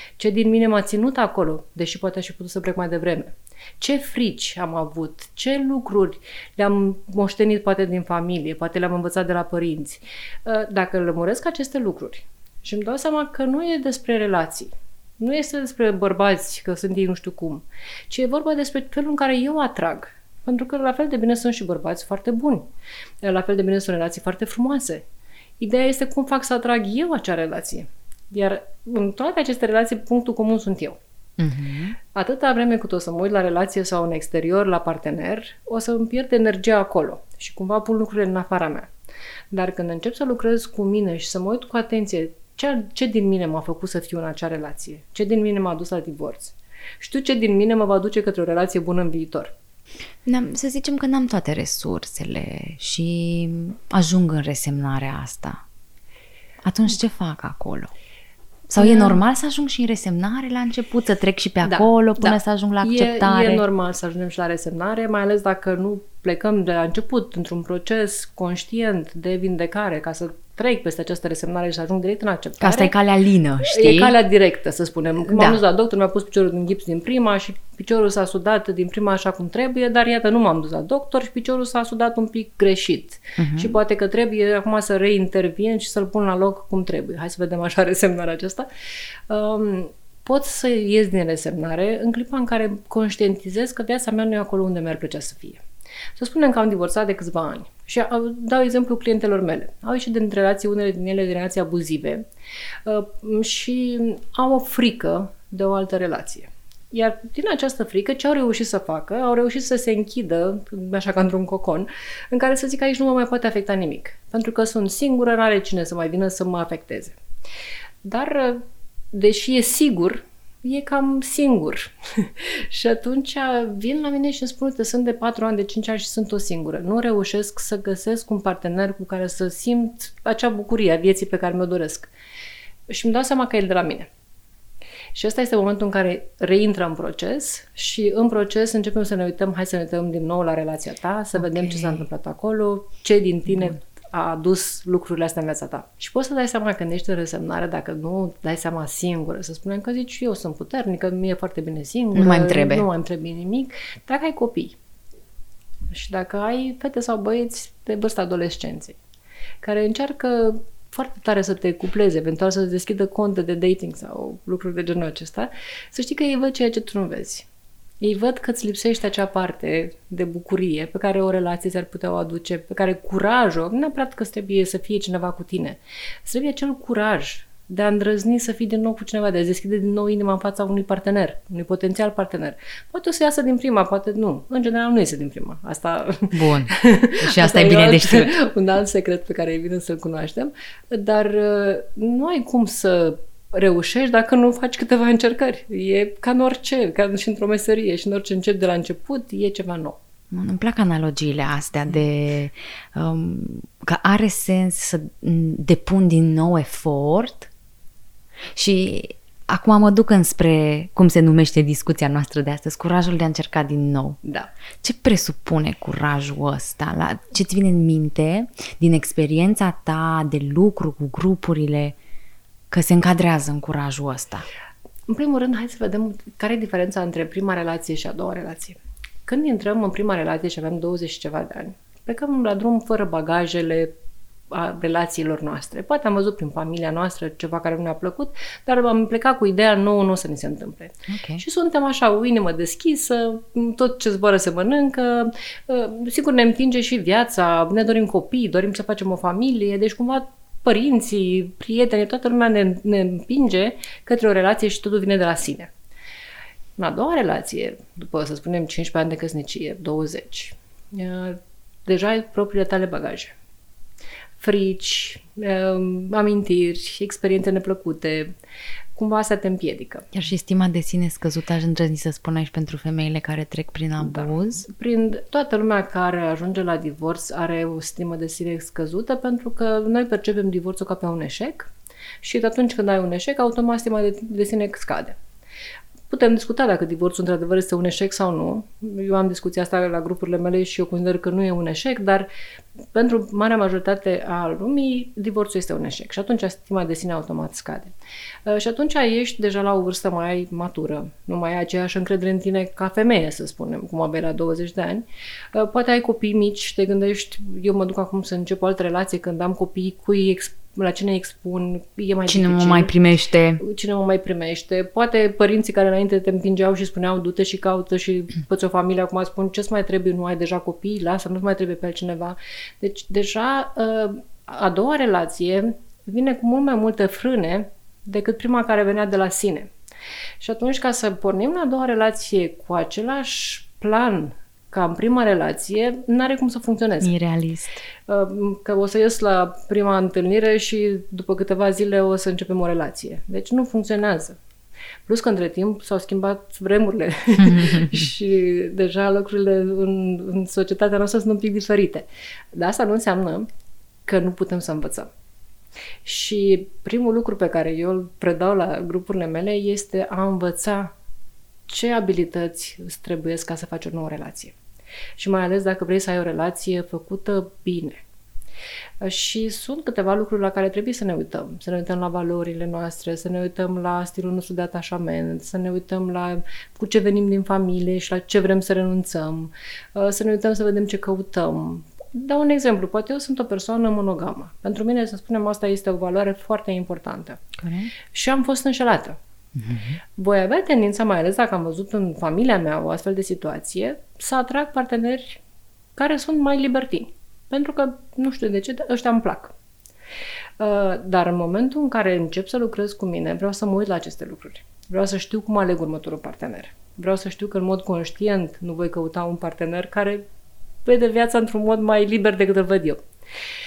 Ce din mine m-a ținut acolo, deși poate aș fi putut să plec mai devreme? Ce frici am avut? Ce lucruri le-am moștenit poate din familie, poate le-am învățat de la părinți? Ă, dacă lămuresc aceste lucruri și îmi dau seama că nu e despre relații, nu este despre bărbați, că sunt ei nu știu cum, ci e vorba despre felul în care eu atrag. Pentru că la fel de bine sunt și bărbați foarte buni. La fel de bine sunt relații foarte frumoase. Ideea este cum fac să atrag eu acea relație. Iar în toate aceste relații, punctul comun sunt eu. Uh-huh. Atâta vreme cât o să mă uit la relație sau în exterior, la partener, o să îmi pierd energia acolo și cumva pun lucrurile în afara mea. Dar când încep să lucrez cu mine și să mă uit cu atenție ce, ce din mine m-a făcut să fiu în acea relație, ce din mine m-a dus la divorț, știu ce din mine mă va duce către o relație bună în viitor. N-am, să zicem că n-am toate resursele și ajung în resemnarea asta. Atunci ce fac acolo? Sau e normal să ajung și în resemnare la început, să trec și pe da, acolo până da. să ajung la acceptare? E, e normal să ajungem și la resemnare, mai ales dacă nu plecăm de la început într-un proces conștient de vindecare ca să trec peste această resemnare și să ajung direct în acceptare. Că asta e calea lină, știi? E calea directă, să spunem. Când da. m-am dus la doctor, mi-a pus piciorul din gips din prima și piciorul s-a sudat din prima așa cum trebuie, dar iată, nu m-am dus la doctor și piciorul s-a sudat un pic greșit. Uh-huh. Și poate că trebuie acum să reintervin și să-l pun la loc cum trebuie. Hai să vedem așa resemnarea aceasta. Um, pot să ies din resemnare în clipa în care conștientizez că viața mea nu e acolo unde mi-ar plăcea să fie. Să spunem că am divorțat de câțiva ani și dau exemplu clientelor mele. Au ieșit din relații, unele din ele din relații abuzive uh, și au o frică de o altă relație. Iar din această frică, ce au reușit să facă? Au reușit să se închidă, așa ca într-un cocon, în care să zic că aici nu mă mai poate afecta nimic. Pentru că sunt singură, nu are cine să mai vină să mă afecteze. Dar, uh, deși e sigur e cam singur. și atunci vin la mine și îmi spun, că sunt de 4 ani, de 5 ani și sunt o singură. Nu reușesc să găsesc un partener cu care să simt acea bucurie a vieții pe care mi-o doresc. Și îmi dau seama că e de la mine. Și ăsta este momentul în care reintră în proces și în proces începem să ne uităm, hai să ne uităm din nou la relația ta, să okay. vedem ce s-a întâmplat acolo, ce din tine Bun a adus lucrurile astea în viața ta. Și poți să dai seama când ești în resemnare, dacă nu dai seama singură, să spunem că zici, eu sunt puternică, mie e foarte bine singură, nu mai îmi trebuie. Nu mai îmi trebuie nimic. Dacă ai copii și dacă ai fete sau băieți de vârsta adolescenței, care încearcă foarte tare să te cupleze, eventual să deschidă conte de dating sau lucruri de genul acesta, să știi că ei văd ceea ce tu nu vezi. Ei văd că îți lipsește acea parte de bucurie pe care o relație ți-ar putea o aduce, pe care curajul, nu neapărat că trebuie să fie cineva cu tine, trebuie acel curaj de a îndrăzni să fii din nou cu cineva, de a deschide din nou inima în fața unui partener, unui potențial partener. Poate o să iasă din prima, poate nu. În general nu iese din prima. Asta... Bun. Și asta, asta e bine de știut. Un alt secret pe care e bine să-l cunoaștem. Dar uh, nu ai cum să reușești dacă nu faci câteva încercări. E ca în orice, ca și într-o meserie și în orice încep de la început, e ceva nou. Îmi plac analogiile astea de um, că are sens să depun din nou efort și acum mă duc înspre cum se numește discuția noastră de astăzi, curajul de a încerca din nou. Da. Ce presupune curajul ăsta? La ce-ți vine în minte din experiența ta de lucru cu grupurile că se încadrează în curajul ăsta? În primul rând, hai să vedem care e diferența între prima relație și a doua relație. Când intrăm în prima relație și avem 20 și ceva de ani, plecăm la drum fără bagajele a relațiilor noastre. Poate am văzut prin familia noastră ceva care nu ne-a plăcut, dar am plecat cu ideea nouă nu o să ne se întâmple. Okay. Și suntem așa, o inimă deschisă, tot ce zboară se mănâncă, ă, sigur ne împinge și viața, ne dorim copii, dorim să facem o familie, deci cumva părinții, prietenii, toată lumea ne, ne împinge către o relație și totul vine de la sine. În a doua relație, după, să spunem, 15 ani de căsnicie, 20, deja ai propriile tale bagaje. Frici, amintiri, experiențe neplăcute, cumva asta te împiedică. Iar și stima de sine scăzută, aș îndrăzni să spun aici pentru femeile care trec prin da. abuz? Da. Prin toată lumea care ajunge la divorț are o stimă de sine scăzută pentru că noi percepem divorțul ca pe un eșec și atunci când ai un eșec, automat stima de, de sine scade. Putem discuta dacă divorțul într-adevăr este un eșec sau nu. Eu am discuția asta la grupurile mele și eu consider că nu e un eșec, dar pentru marea majoritate a lumii, divorțul este un eșec și atunci stima de sine automat scade. Uh, și atunci ești deja la o vârstă mai matură, nu mai ai aceeași încredere în tine ca femeie, să spunem, cum aveai la 20 de ani. Uh, poate ai copii mici, te gândești, eu mă duc acum să încep o altă relație când am copii, cui exp- la cine expun, e mai Cine dificil. mă mai primește? Cine mă mai primește. Poate părinții care înainte te împingeau și spuneau du-te și caută și fă o familie, acum spun ce-ți mai trebuie, nu ai deja copii, lasă, nu mai trebuie pe altcineva. Deci deja uh, a doua relație vine cu mult mai multe frâne decât prima care venea de la sine. Și atunci, ca să pornim la a doua relație cu același plan ca în prima relație, n-are cum să funcționeze. E realist. Uh, Că o să ies la prima întâlnire și după câteva zile o să începem o relație. Deci nu funcționează. Plus că între timp s-au schimbat vremurile și deja lucrurile în, în societatea noastră sunt un pic diferite. Dar asta nu înseamnă că nu putem să învățăm. Și primul lucru pe care eu îl predau la grupurile mele este a învăța ce abilități îți trebuie ca să faci o nouă relație. Și mai ales dacă vrei să ai o relație făcută bine. Și sunt câteva lucruri la care trebuie să ne uităm. Să ne uităm la valorile noastre, să ne uităm la stilul nostru de atașament, să ne uităm la cu ce venim din familie și la ce vrem să renunțăm, să ne uităm să vedem ce căutăm. Dau un exemplu. Poate eu sunt o persoană monogamă. Pentru mine, să spunem, asta este o valoare foarte importantă. Corect. Și am fost înșelată. Voi avea tendința, mai ales dacă am văzut în familia mea o astfel de situație, să atrag parteneri care sunt mai libertini. Pentru că, nu știu de ce, dar ăștia îmi plac. Uh, Dar în momentul în care încep să lucrez cu mine, vreau să mă uit la aceste lucruri. Vreau să știu cum aleg următorul partener. Vreau să știu că în mod conștient nu voi căuta un partener care vede viața într-un mod mai liber decât îl văd eu.